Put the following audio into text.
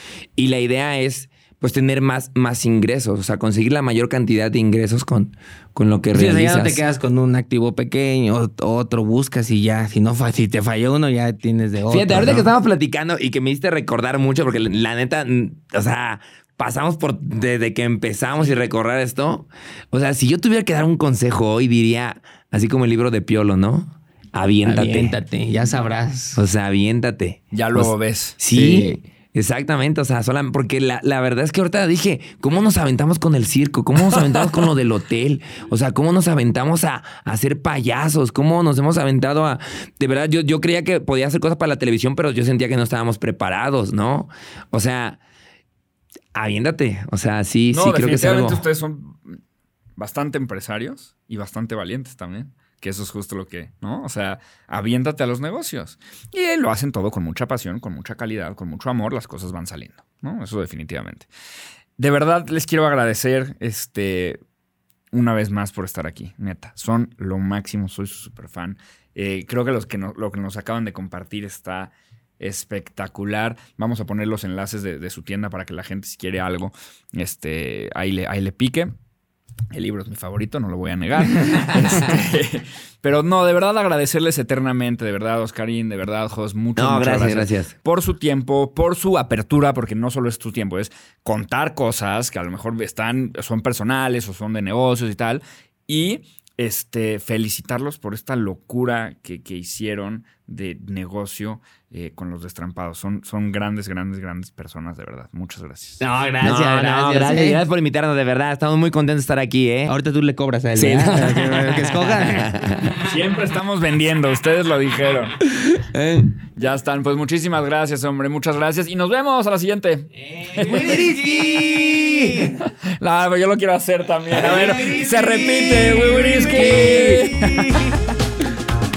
Y la idea es, pues, tener más, más ingresos. O sea, conseguir la mayor cantidad de ingresos con, con lo que Sí, o sea, realizas. ya no te quedas con un activo pequeño, ot- otro buscas y ya, si no si te falló uno, ya tienes de otro. Fíjate, ahorita ¿no? que estábamos platicando y que me hiciste recordar mucho, porque la, neta, o sea, pasamos por desde que empezamos y recorrer esto. O sea, si yo tuviera que dar un consejo hoy, diría, así como el libro de Piolo, ¿no? aviéntate. Aviéntate, ya sabrás. O sea, aviéntate. Ya luego O sea, ves. Sí. Exactamente, o sea, sola, porque la, la verdad es que ahorita dije, ¿cómo nos aventamos con el circo? ¿Cómo nos aventamos con lo del hotel? O sea, ¿cómo nos aventamos a, a ser payasos? ¿Cómo nos hemos aventado a... De verdad, yo, yo creía que podía hacer cosas para la televisión, pero yo sentía que no estábamos preparados, ¿no? O sea, aviéndate. O sea, sí, No, sí, creo que es algo... ustedes son bastante empresarios y bastante valientes también. Que eso es justo lo que, ¿no? O sea, aviéntate a los negocios. Y lo hacen todo con mucha pasión, con mucha calidad, con mucho amor, las cosas van saliendo, ¿no? Eso definitivamente. De verdad les quiero agradecer este una vez más por estar aquí, neta. Son lo máximo, soy su super fan. Eh, creo que, los que no- lo que nos acaban de compartir está espectacular. Vamos a poner los enlaces de, de su tienda para que la gente, si quiere algo, este, ahí, le, ahí le pique. El libro es mi favorito, no lo voy a negar. Este, pero no, de verdad agradecerles eternamente, de verdad, Oscarín, de verdad, Jos, muchas, No, muchas gracias, gracias. por su tiempo, por su apertura, porque no solo es tu tiempo, es contar cosas que a lo mejor están, son personales o son de negocios y tal. Y este, felicitarlos por esta locura que, que hicieron de negocio eh, con los destrampados. Son, son grandes, grandes, grandes personas, de verdad. Muchas gracias. No, gracias, gracias, pues, gracias, eh. gracias, por invitarnos, de verdad. Estamos muy contentos de estar aquí, ¿eh? Ahorita tú le cobras a él. Sí, que, que escoja. Siempre estamos vendiendo, ustedes lo dijeron. Eh. Ya están, pues muchísimas gracias, hombre. Muchas gracias. Y nos vemos a la siguiente. no, pero yo lo quiero hacer también. A ver, se repite, Wiwiriski.